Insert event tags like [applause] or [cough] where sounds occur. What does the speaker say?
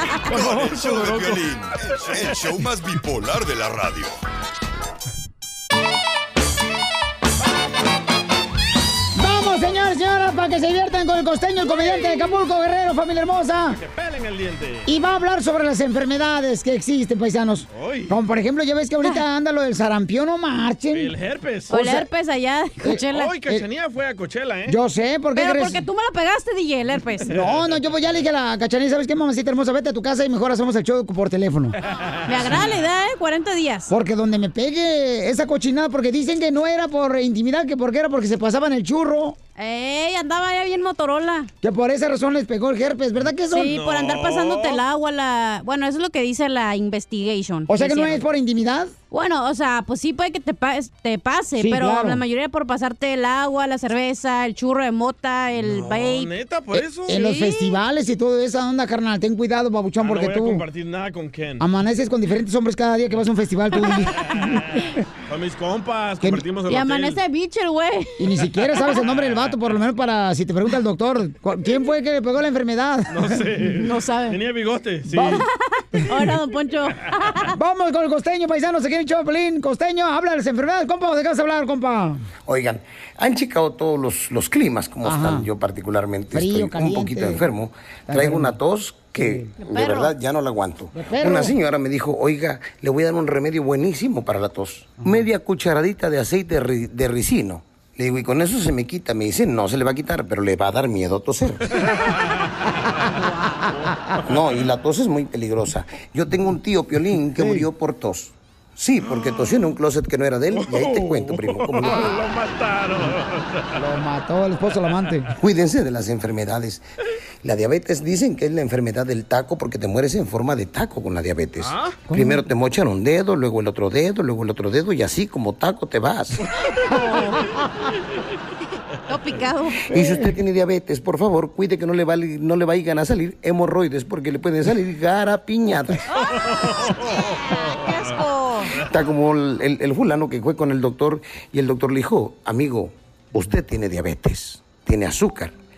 Con el show de violín, el show más bipolar de la radio. Vamos, señores, señoras, para que se diviertan con el costeño, el comediante de Acapulco, Guerrero, familia hermosa. Pelen el diente. Y va a hablar sobre las enfermedades que existen, paisanos. Ay. Ah. Como por ejemplo, ya ves que ahorita anda lo del sarampión, no marchen. El herpes. O sea, allá, Coachella. eh, Hoy Cachanía fue a Coachella, ¿eh? Yo sé, ¿por qué Pero crees? porque tú me lo pegaste, DJ, el herpes. [laughs] No, no, yo pues ya le dije a la cachanilla, ¿sabes qué, mamacita hermosa? Vete a tu casa y mejor hacemos el show por teléfono. Me agrada la edad, ¿eh? 40 días. Porque donde me pegue esa cochinada, porque dicen que no era por intimidad, que porque era porque se pasaban el churro. ¡Ey! Andaba ya bien Motorola. Que por esa razón les pegó el herpes, ¿verdad que son? Sí, por andar pasándote el agua, la... Bueno, eso es lo que dice la investigation. O sea que no hicieron. es por intimidad. Bueno, o sea, pues sí puede que te, pa- te pase, Sí, pero claro. la mayoría por pasarte el agua, la cerveza, el churro de mota, el vape. ¿Neta? ¿Por eso? Eh, En los festivales y todo esa onda, carnal. Ten cuidado, babuchón, Ah, no porque voy a tú compartir nada con Ken. amaneces con diferentes hombres cada día que vas a un [laughs] festival. tú. Con mis compas, compartimos el Y hotel. amanece bicho el güey. y ni siquiera sabes el nombre del vato, por lo menos para si te pregunta el doctor, ¿cu- ¿quién fue que le pegó la enfermedad? No [laughs] sé. No sabe. Tenía bigote, sí. Vamos. Hola, don Poncho. [laughs] Vamos con el costeño, paisano, se quiere Choplin. Costeño, habla de las enfermedades, compa, ¿o ¿de qué vas a hablar, compa? Oigan, han checado todos los, los climas, como están. Yo particularmente Frío, estoy un caliente. poquito enfermo. Está Traigo enfermo. una tos que Sí. De de perro. verdad ya no la aguanto. De perro. Una señora me dijo, oiga, le voy a dar un remedio buenísimo para la tos. Media cucharadita de aceite ri- de ricino. Le digo, y con eso se me quita. Me dice, no se le va a quitar, pero le va a dar miedo a [laughs] toser. No, y la tos es muy peligrosa. Yo tengo un tío, Piolín, que murió por tos. Sí, porque tosió en un closet que no era de él. Y ahí te cuento, primo. cómo [laughs] le fue. Lo mataron. Lo mató el esposo, la amante. Cuídense de las enfermedades. La diabetes dicen que es la enfermedad del taco porque te mueres en forma de taco con la diabetes. Primero te mochan un dedo, luego el otro dedo, luego el otro dedo y así como taco te vas. Todo picado. Y si usted tiene diabetes, por favor, cuide que no le, vale- no le vayan a salir hemorroides porque le pueden salir garapiñadas. Está como el, el- el fulano que fue con el doctor y el doctor le dijo, amigo, usted tiene diabetes, tiene azúcar.